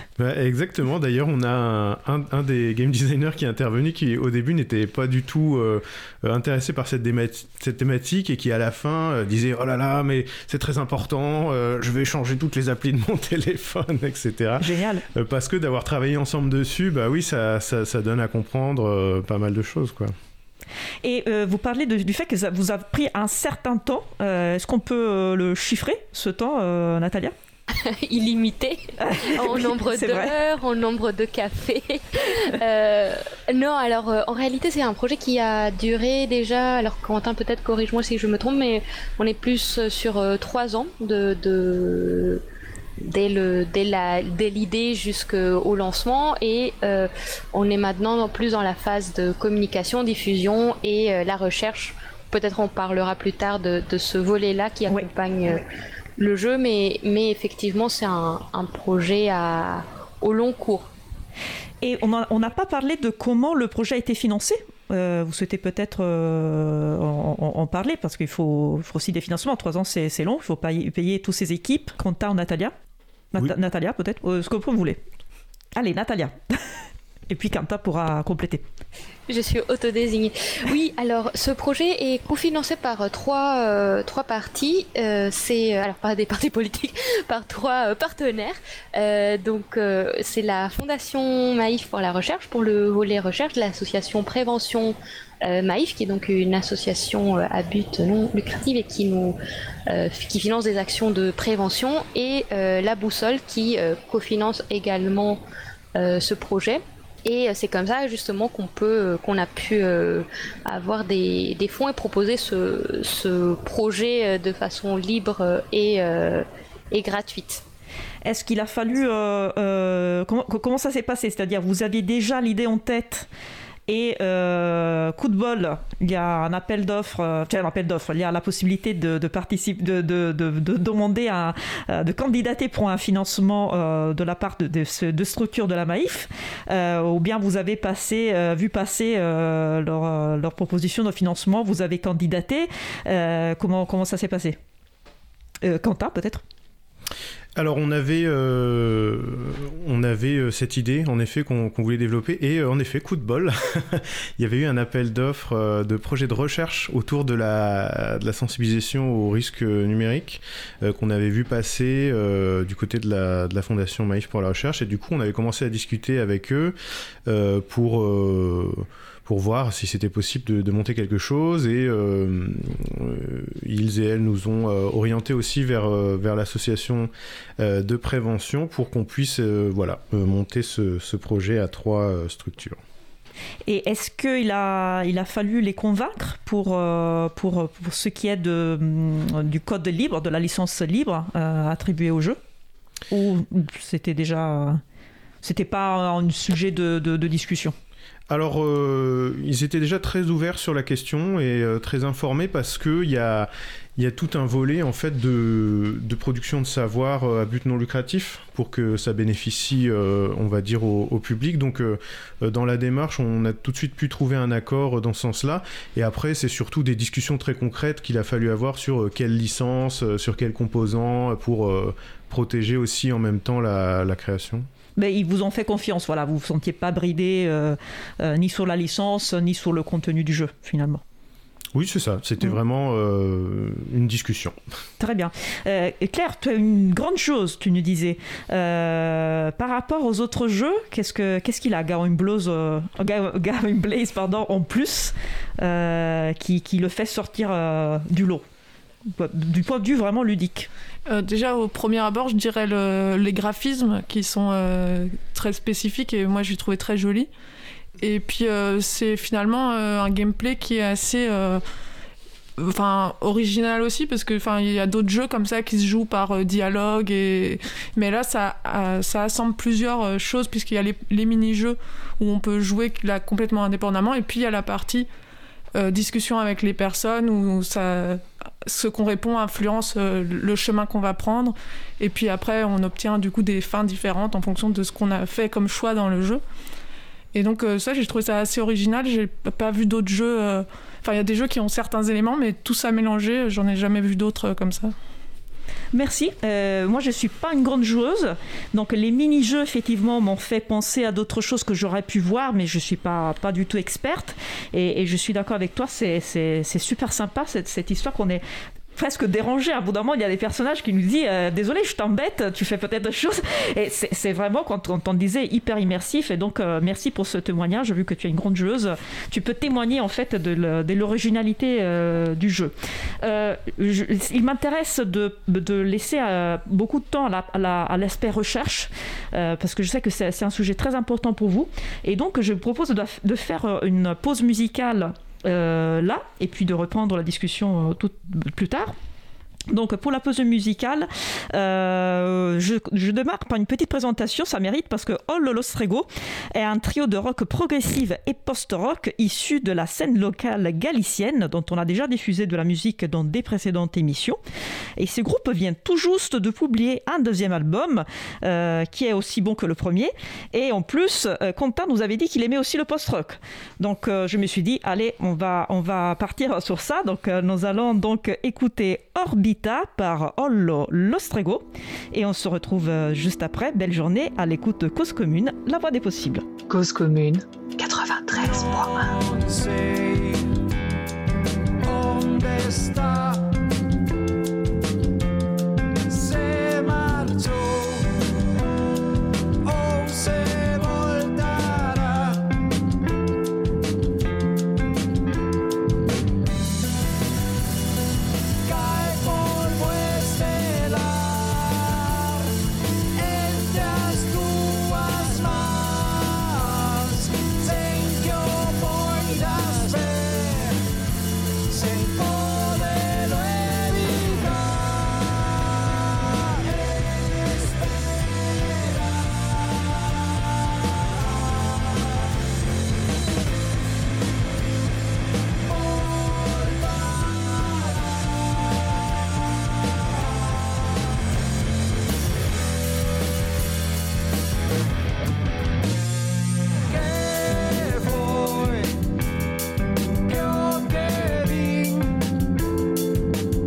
Bah, exactement, d'ailleurs on a un, un, des game designers qui est intervenu qui au début n'était pas du tout intéressé par cette, cette, thématique et qui à la fin disait oh là là mais c'est très important, je vais changer toutes les applis de mon téléphone, etc. Génial. parce que d'avoir travaillé ensemble dessus, bah oui ça, ça, ça donne à comprendre pas mal de choses quoi. Et euh, vous parlez du fait que ça vous a pris un certain temps. Euh, est-ce qu'on peut euh, le chiffrer, ce temps, Natalia? Illimité en nombre d'heures, en nombre de cafés. non, alors en réalité c'est un projet qui a duré déjà, alors Quentin peut-être corrige-moi si je me trompe, mais on est plus sur trois ans de, dès le dès la dès l'idée jusqu'au lancement et on est maintenant plus dans la phase de communication, diffusion et la recherche. Peut-être on parlera plus tard de, ce volet-là qui accompagne le jeu, mais mais effectivement c'est un, un projet à au long cours. Et on n'a pas parlé de comment le projet a été financé? Euh, vous souhaitez peut-être euh, en, parler parce qu'il faut, aussi des financements. Trois ans, c'est long. Il faut payer, payer toutes ces équipes. Quentin, Natalia? Natalia, peut-être? Euh, Ce que vous voulez. Allez, Natalia. Et puis Quentin pourra compléter. Je suis autodésignée. Oui, alors ce projet est cofinancé par euh, trois, euh, trois parties. Euh, c'est alors pas des partis politiques, par trois partenaires. donc c'est la Fondation Maïf pour la recherche, pour le volet recherche, l'association Prévention Maïf, qui est donc une association à but non lucratif et qui nous qui finance des actions de prévention, et la Boussole qui cofinance également ce projet. Et euh, c'est comme ça justement qu'on peut, euh, qu'on a pu euh, avoir des, fonds et proposer ce, projet de façon libre et, gratuite. Est-ce qu'il a fallu comment, ça s'est passé? C'est-à-dire vous aviez déjà l'idée en tête et euh, coup de bol, il y a un appel d'offres, euh, un appel d'offres, il y a la possibilité de, participer, de, de, de, demander à, euh, de candidater pour un financement de la part de, de, structures de la Maïf, ou bien vous avez passé, vu passer leur, leur, proposition de financement, vous avez candidaté. comment, comment ça s'est passé? Quentin, peut-être? Alors on avait, euh, on avait euh, cette idée en effet qu'on voulait développer. Et euh, en effet coup de bol, il y avait eu un appel d'offres de projets de recherche autour de la, de la sensibilisation aux risques numériques qu'on avait vu passer du côté de la, de la fondation Maïf pour la recherche. Et du coup on avait commencé à discuter avec eux pour pour voir si c'était possible de, monter quelque chose. Et euh, euh, ils et elles nous ont euh, orientés aussi vers, vers l'association de prévention pour qu'on puisse voilà, monter ce, projet à trois structures. Et est-ce qu'il a, il a fallu les convaincre pour, pour, pour ce qui est de, du code libre, de la licence libre attribuée au jeu? Ou c'était déjà. C'était pas un sujet de, de discussion? Alors, euh, ils étaient déjà très ouverts sur la question et euh, très informés parce qu'il y a, y a tout un volet en fait de, production de savoir euh, à but non lucratif pour que ça bénéficie, on va dire, au, public. Donc, dans la démarche, on a tout de suite pu trouver un accord dans ce sens-là. Et après, c'est surtout des discussions très concrètes qu'il a fallu avoir sur quelle licence, sur quels composants pour protéger aussi en même temps la création mais ils vous ont fait confiance. Voilà, vous ne vous sentiez pas bridé euh, euh, ni sur la licence, ni sur le contenu du jeu, finalement. Oui, c'est ça. C'était mm. vraiment euh, une discussion. Très bien. Claire, tu as une grande chose, tu nous disais. par rapport aux autres jeux, qu'est-ce qu'il qu'est-ce qu'il a, Blaze, Blaze pardon, en plus, qui, qui, le fait sortir du lot? Du point de vue vraiment ludique euh, Déjà, au premier abord, je dirais les graphismes qui sont euh, très spécifiques et moi, je l'ai trouvé très joli. Et puis, euh, c'est finalement un gameplay qui est assez. Enfin, original aussi, parce que il y a d'autres jeux comme ça qui se jouent par dialogue. Et... Mais là, ça, ça assemble plusieurs choses, puisqu'il y a les, les mini-jeux où on peut jouer là, complètement indépendamment. Et puis, il y a la partie discussion avec les personnes où ça ce qu'on répond influence euh, le chemin qu'on va prendre. Et puis après, on obtient du coup des fins différentes en fonction de ce qu'on a fait comme choix dans le jeu. Et donc euh, ça, j'ai trouvé ça assez original. J'ai pas vu d'autres jeux. Euh, enfin, il y a des jeux qui ont certains éléments, mais tout ça mélangé, j'en ai jamais vu d'autres comme ça. Merci. Euh, moi, je ne suis pas une grande joueuse. Donc, les mini-jeux, effectivement, m'ont fait penser à d'autres choses que j'aurais pu voir, mais je ne suis pas, du tout experte. Et, je suis d'accord avec toi, c'est super sympa cette histoire qu'on est presque dérangé. À bout d'un moment, il y a des personnages qui nous disent euh, Désolé, je t'embête, tu fais peut-être des choses. Et c'est vraiment, quand on, disait, hyper immersif. Et donc, euh, merci pour ce témoignage. Vu que tu es une grande joueuse, tu peux témoigner en fait de l'originalité euh, du jeu. il m'intéresse de, laisser beaucoup de temps à l'aspect recherche, parce que je sais que c'est un sujet très important pour vous. Et donc, je propose de, faire une pause musicale euh, là, et puis de reprendre la discussion euh, plus tard. Donc pour la pause musicale, euh, je, démarre par une petite présentation, ça mérite parce que All Lostrego est un trio de rock progressive et post-rock issu de la scène locale galicienne dont on a déjà diffusé de la musique dans des précédentes émissions. Et ce groupe vient tout juste de publier un deuxième album euh, qui est aussi bon que le premier. Et en plus, euh, Quentin nous avait dit qu'il aimait aussi le post-rock. Donc je me suis dit, allez, on va, on va partir sur ça. Donc nous allons donc écouter Orbit par Ollo Lostrego. Et on se retrouve euh, juste après. Belle journée à l'écoute de Cause Commune, la voix des possibles. Cause Commune 93.1.